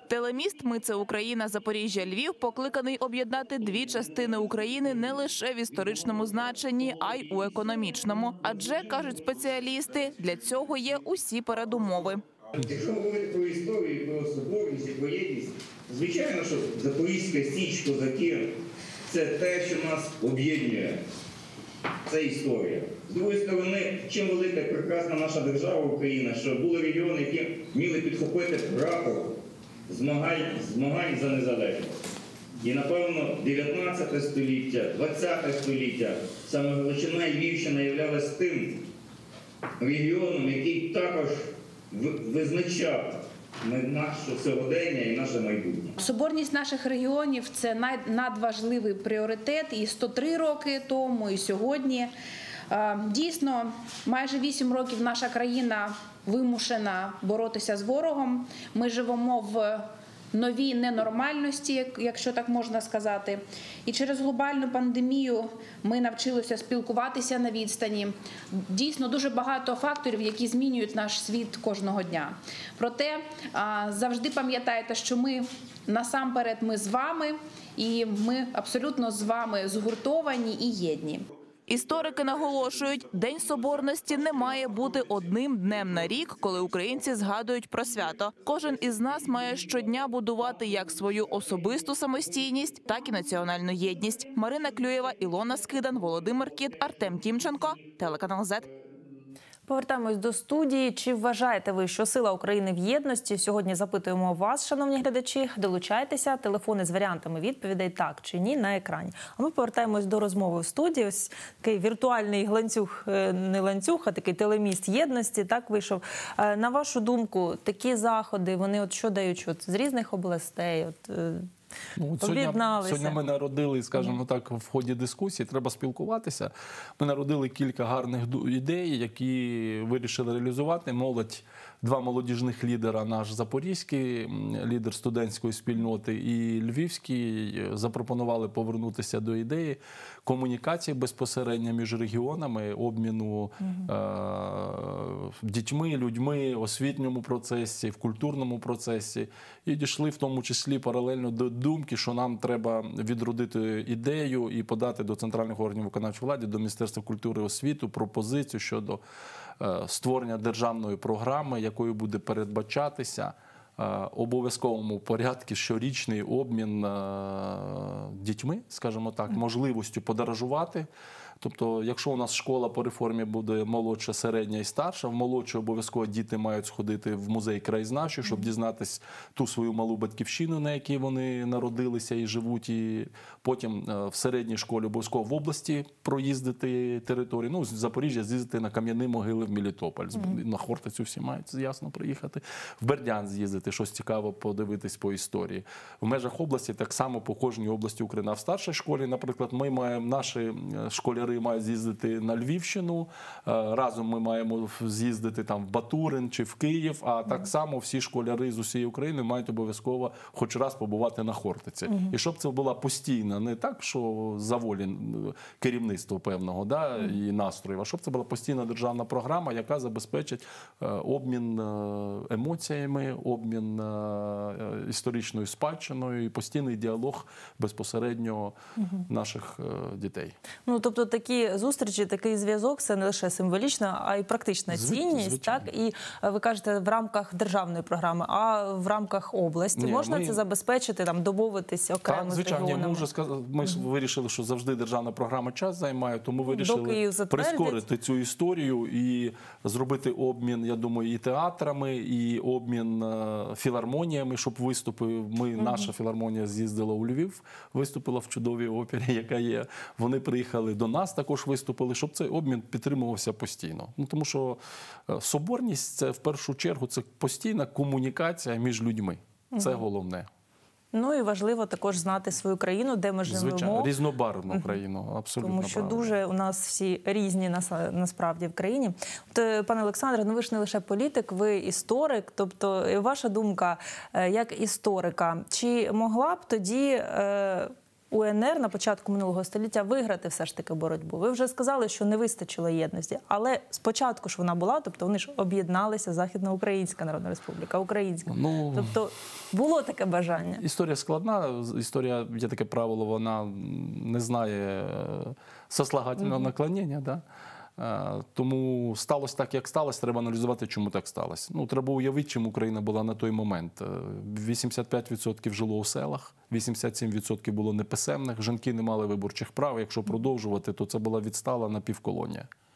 Телеміст Ми це Україна, Запоріжжя, Львів покликаний об'єднати дві частини України не лише в історичному значенні, а й у економічному. Адже кажуть спеціалісти, для цього є усі передумови. Якщо говорити про історію, про соборність і про єдність, звичайно, що Запорізька Січ, козаки це те, що нас об'єднує. Це історія. З другої сторони, чим велика прекрасна наша держава Україна, що були регіони, які вміли підхопити прапор змагань, змагань за незалежність. І напевно 19 століття, 20 століття саме Галичина і Львівщина являлась тим регіоном, який також визначав наше сьогодення і наше майбутнє. Соборність наших регіонів це надважливий пріоритет і 103 роки тому, і сьогодні. Е, Дійсно, майже 8 років наша країна вимушена боротися з ворогом. Ми живемо в новій ненормальності, якщо так можна сказати. І через глобальну пандемію ми навчилися спілкуватися на відстані. Дійсно, дуже багато факторів, які змінюють наш світ кожного дня. Проте завжди пам'ятайте, що ми насамперед ми з вами, і ми абсолютно з вами згуртовані і єдні. Історики наголошують, День Соборності не має бути одним днем на рік, коли українці згадують про свято. Кожен із нас має щодня будувати як свою особисту самостійність, так і національну єдність. Марина Клюєва, Ілона Скидан, Володимир Кіт, Артем Тімченко, телеканал ЗЕТ. Повертаємось до студії. Чи вважаєте ви, що сила України в єдності? Сьогодні запитуємо вас, шановні глядачі. Долучайтеся. Телефони з варіантами відповідей так чи ні на екрані. А ми повертаємось до розмови в студії. Ось такий віртуальний ланцюг, е, не ланцюг, а такий телеміст єдності. Так вийшов. Е, На вашу думку, такі заходи вони от що дають? От з різних областей? От е, Ну, от сьогодні, сьогодні ми народили, скажімо так, в ході дискусії. Треба спілкуватися. Ми народили кілька гарних ідей, які вирішили реалізувати. Молодь, два молодіжних лідера, наш запорізький лідер студентської спільноти і львівський, е, запропонували повернутися до ідеї комунікації безпосередньо між регіонами, обміну е- дітьми, людьми, освітньому процесі, в культурному процесі. І дійшли в тому числі паралельно до думки, що нам треба відродити ідею і подати до центральних органів виконавчої влади, до Міністерства культури і освіту пропозицію щодо створення державної програми, якою буде передбачатися. е, Обов'язковому порядку щорічний обмін е, дітьми, скажімо так, можливістю подорожувати. Тобто, якщо у нас школа по реформі буде молодша, середня і старша, в молодшу обов'язково діти мають сходити в музей краєзнавчий, щоб дізнатись ту свою малу батьківщину, на якій вони народилися і живуть. І потім е, в середній школі обов'язково в області проїздити територію. Ну, з Запоріжжя з'їздити на кам'яні могили в Мелітополь. З- На Хортицю всі мають ясно приїхати. В Бердян з'їздити, щось цікаво подивитись по історії. В межах області так само по кожній області України. А в старшій школі, наприклад, ми маємо наші е, школяри мають з'їздити на Львівщину. е, Разом ми маємо з'їздити там в Батурин чи в Київ. А так само всі школяри з усієї України мають обов'язково хоч раз побувати на Хортиці. І щоб це була постійна, не так, що за волі керівництва певного да, і настроїв, а щоб це була постійна державна програма, яка забезпечить е, обмін е, емоціями, обмін історичною спадщиною і постійний діалог безпосередньо наших дітей. Ну тобто такі зустрічі, такий зв'язок це не лише символічна, а й практична цінність. звичайно. Так і е, ви кажете в рамках державної програми, а в рамках області Ні, можна ми- це забезпечити, там домовитись окремо Так, звичайно, регіонами? ми вже сказали, ми ж вирішили, що завжди державна програма час займає, тому вирішили прискорити цю історію і зробити обмін, я думаю, і театрами, і обмін е, філармоніями, щоб виступи. Ми, наша філармонія з'їздила у Львів, виступила в чудовій опері, яка є. Вони приїхали до нас, також виступили, щоб цей обмін підтримувався постійно. Ну тому що е, соборність це в першу чергу це постійна комунікація між людьми. Це головне. Ну і важливо також знати свою країну, де ми живемо. Звичайно, різнобарвну країну, абсолютно Тому що правильно. дуже у нас всі різні насправді в країні. От, е, пане Олександре, ну ви ж не лише політик, ви історик. Тобто, е, ваша думка як історика, чи могла б тоді УНР на початку минулого століття виграти все ж таки боротьбу? Ви вже сказали, що не вистачило єдності, але спочатку ж вона була, тобто вони ж об'єдналися Західноукраїнська Народна Республіка, Українська. Ну, Тобто було таке бажання. Історія складна. Історія є таке правило, вона не знає е, сослагательного наклонення. Да? Е, Тому сталося так, як сталося. Треба аналізувати, чому так сталося. Ну, треба уявити, чим Україна була на той момент. Е, 85% жило у селах, 87% було неписемних. Жінки не мали виборчих прав. Якщо продовжувати, то це була відстала напівколонія.